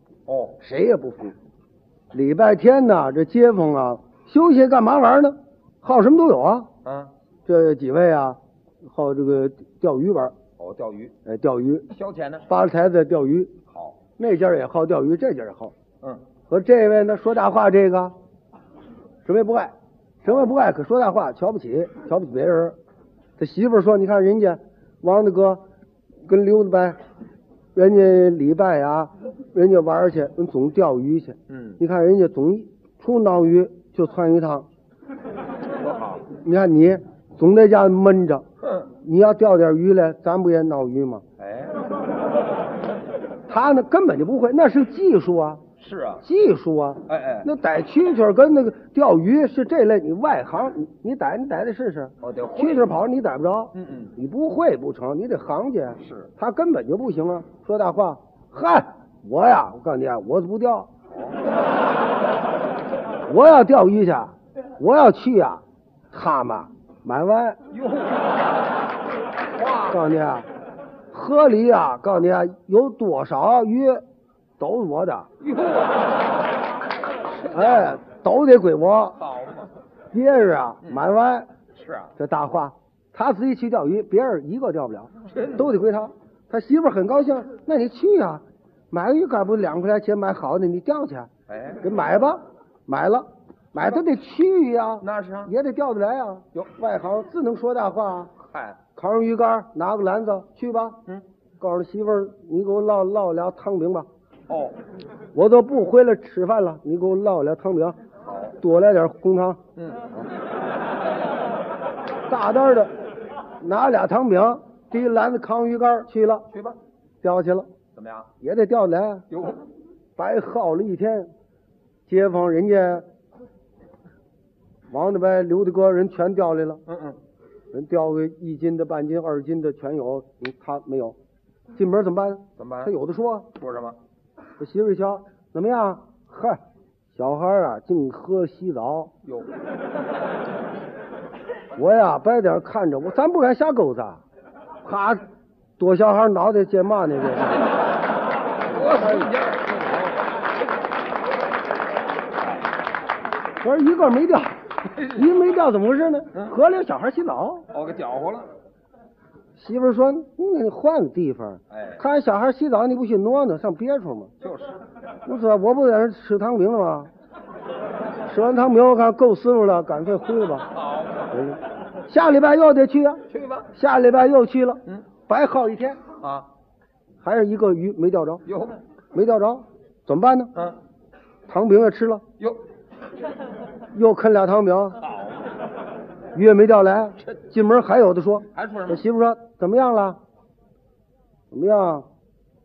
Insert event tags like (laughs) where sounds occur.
哦，谁也不服。礼拜天呐，这街坊啊，休息干嘛玩呢？好什么都有啊。啊，这几位啊，好这个钓鱼玩，哦，钓鱼呃，钓鱼，消遣呢？八台子钓鱼，好，那家也好钓鱼，这家也好。嗯，和这位呢说大话，这个什么也不爱，什么也不爱，可说大话，瞧不起，瞧不起别人。他媳妇儿说：“你看人家王大哥跟溜达呗，人家礼拜啊，人家玩儿去，人总钓鱼去。嗯你看人家总出闹鱼就窜鱼塘，多好。你看你总在家闷着，哼，你要钓点鱼来，咱不也闹鱼吗？哎，他呢根本就不会，那是技术啊，是啊，技术啊。哎哎，那逮蛐蛐儿跟那个钓鱼是这类，你外行，你你逮你逮逮试试。哦得会蛐蛐儿跑你逮不着，嗯嗯你不会不成，你得行家。是，他根本就不行啊！说大话，嗨，我呀，我告诉你啊，我不 (laughs) 钓，我要钓鱼去，我要去呀、他们买完，哟，告诉你啊，河里啊，告诉你啊，有多少鱼都是我的，哟，哎，都得归我。好嘛，别人啊，嗯买完。是啊，这大话，他自己去钓鱼，别人一个钓不了，都得归他。他媳妇儿很高兴，那你去啊，买个鱼竿不两块钱钱买好的，你钓去，哎，给买吧，买了，买他得去呀、那是啊，也得钓得来啊。有外行自能说大话啊，嗨，扛上鱼竿，拿个篮子去吧，嗯，告诉媳妇儿，你给我烙烙俩汤饼吧，哦，我都不回来吃饭了，你给我烙俩汤饼，好，多来点红糖。嗯，大单的拿俩糖饼，提篮子扛鱼竿去了，去吧，钓去了，怎么样？也得钓来啊，哟，白耗了一天。街坊人家王大伯、刘大哥人全钓来了，嗯嗯，人钓个一斤的、半斤、二斤的全有，嗯他没有。进门怎么办？怎么办？他有的说啊，说什么？我媳妇一瞧，怎么样？嗨，小孩啊，净喝洗澡，哟，我呀，白点看着我，咱不敢瞎勾搭，啪，躲小孩脑袋见嘛呢？这是。我使劲儿，可是一个没掉，一没掉怎么回事呢？河里有小孩洗澡，我哦给搅和了，媳妇儿说：“那你换个地方，哎看小孩洗澡你不去挪挪，上别处吗就是，？”我说：“我不在那吃汤饼了吗？吃完汤饼我看够师傅了，干脆回了吧。好嘛，嗯下礼拜又得去啊，去吧，下礼拜又去了，嗯，白耗一天，啊，还是一个鱼没钓着，哟，没钓着，怎么办呢？啊，糖饼也吃了，哟，又啃俩糖饼，鱼也没钓来，进门还有的说。还说什我么？媳妇说：“怎么样了？怎么样？